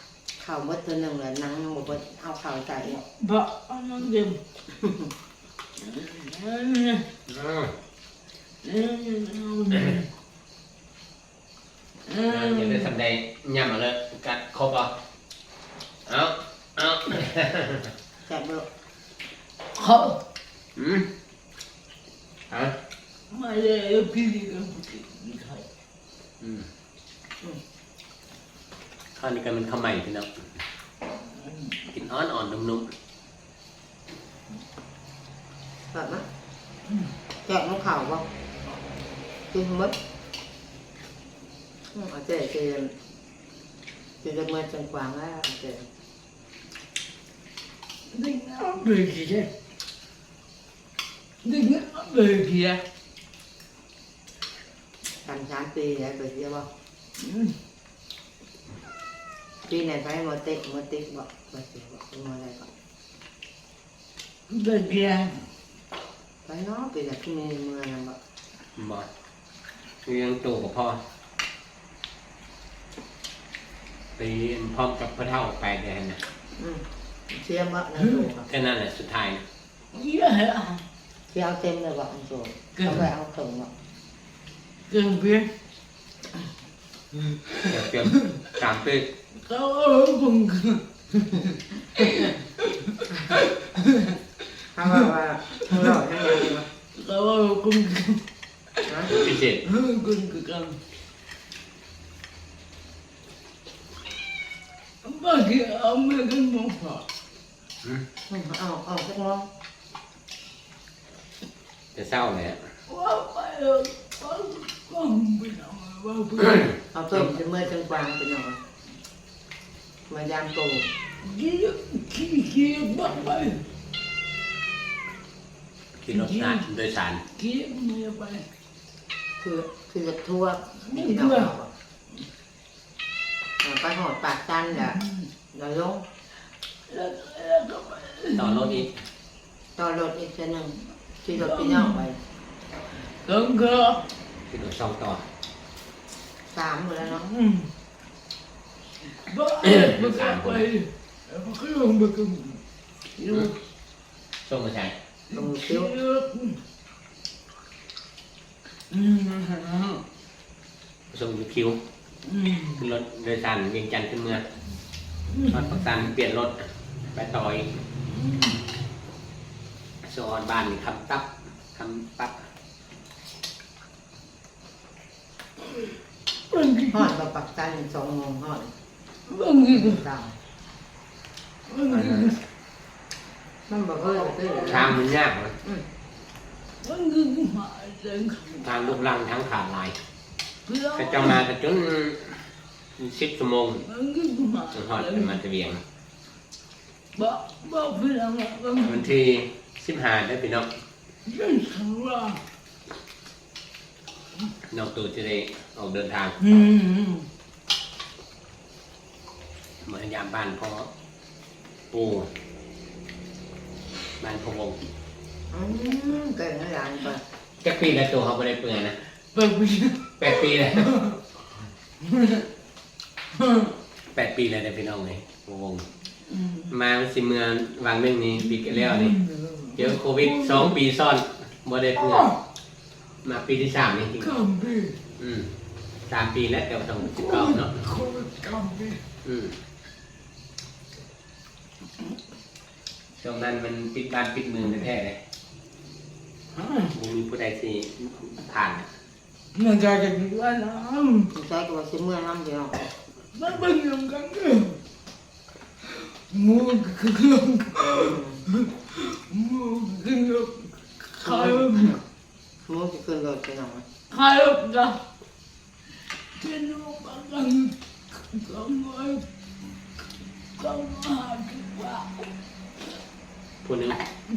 ข้าวมดตัวหนึ่งแล้วหนังยังบอกว่าเอาข้าวใส่ Ba, anam dem. อืมอย่าได้ทำได้ยำมาเลยกัดครบอะเอาเอาแซ่บเด้อ Ha, อืมฮะ maya yapayım. อืม ข้าวนี้ก็เป็นข้าวใหม่พี่น้องกินอ่อนอ่อนๆนุ่มแซ่บนะแซ่บน้ำข้าวบ่กินมดอืมเอาเจ๊เจ๊เจ๊จะเมื่อจังกวางแล้วเจ๊ Dinle bölgeye. Dinle bölgeye. กันสามปีแล้วเปิดเยอะบ่ ปีไหนไปหมดเตะหมติ๊กบ่บ่เสียบ่เป็นมออะไรบ่ Bölgeye. ไปเนาะปีละที่มีเมืองนั่นบ่ๆบอกคือยังตู่กับพ่อไปพร้อมกับพระเท่าไปเดือนนะอืมเชียร์บ่นั่นโตครับแค่นั้นแหละสุดท้ายนะ Ya, เชียร์เอาเต็มเลยบ่อันโตเอาไปเอาถึงบ่ gambir. เดี๋ยวเตรียมสามปี Kavurgun. ถ้าว่าว่าข้างนอกนั่นยังบ่ Kavurgun. ฮะพิเศษ Gun kan. Bak ya, Amerikan mutfağı. อืมอืมเอาเอาสักมองจะเศร้าเลยอะ Vallahi bak, bak, bak, บ่เพื่อนเอาต้มจะเมื่อจังกวางเป็นหยัง มายามตูขี้ขี้ขี้บ้าไปขี่รถสารโดยสารขี้ไม่ไปคือคือรถทัวร์ที่เราเอาอะเอาไปหอดปากจันเดี๋ยวเราลงแล้วแล้วก็ไปต่อรถอีกต่อรถอีกเส้นหนึ่งที่รถพี่น้องไปกังก็ขี่รถสองต่อสามหมดแล้วเนาะอื มบ้าไม่กล้าไปแล้วก็ลงไปกันอยู่ส่งมาใช้ตรงคิ้วอืมส่งอยู่คิวอืมขึ้นรถโดยสารเวียงจันทร์ขึ้นเมืองรถปักสันเปลี่ยนรถไปต่ออีกสออนบ้านนี่คำตับคำตับบางทีหอดมาปากจันสองโมงหอดบางทีสา มันบอกเออเออทางมันยากนะบางทีมาเดินทางลูกลังทั้งขาดลายก็จะมากันจนสิบชั่วโมงจนหอดเป็นมาตะเวียงบ้าบ้าเพื่อนบางวันที่สิบห้าได้พี่น้องทีสังว่าน้องตูจะได้ออกเดินทาง อืม มายามบ้านพ่อปู่บ้านพ่อวงอืมเกิดอะไรไปจักปีแล้วตัวเขาไม่ได้เปลือยนะบางทีแปดปีเลยแปดปีเลยเด้อพี่น้องเลยพ่อวงอืมมาสิเมืองวางเรื่องนี้ปีกันแล้วนี่เจอโควิดสองปีซ้อนบ่ได้เปลือยมาปีที่สามนี่จริงกำปีอืมสามปีแล้วแต่ว่าต้องสิบเก้าเนาะโคตรกำปีอืม ช่วงนั้นมันปิดบ้านปิดเมืองแท้ๆเลยฮะบ่มีผู้ใดสิผ่านอะน่าจะจะมีว่าน้ำสงสัยก็ว่าสิเมื่อน้ำเดียวมันเป็นยังไงกันมูคือคือมูคือขายมูจะขึ้นรถไปหน่อยขายจ้ะเป็นรูปอะไรก็ไม่ ก็มาดีกว่าผู้หนึ่ง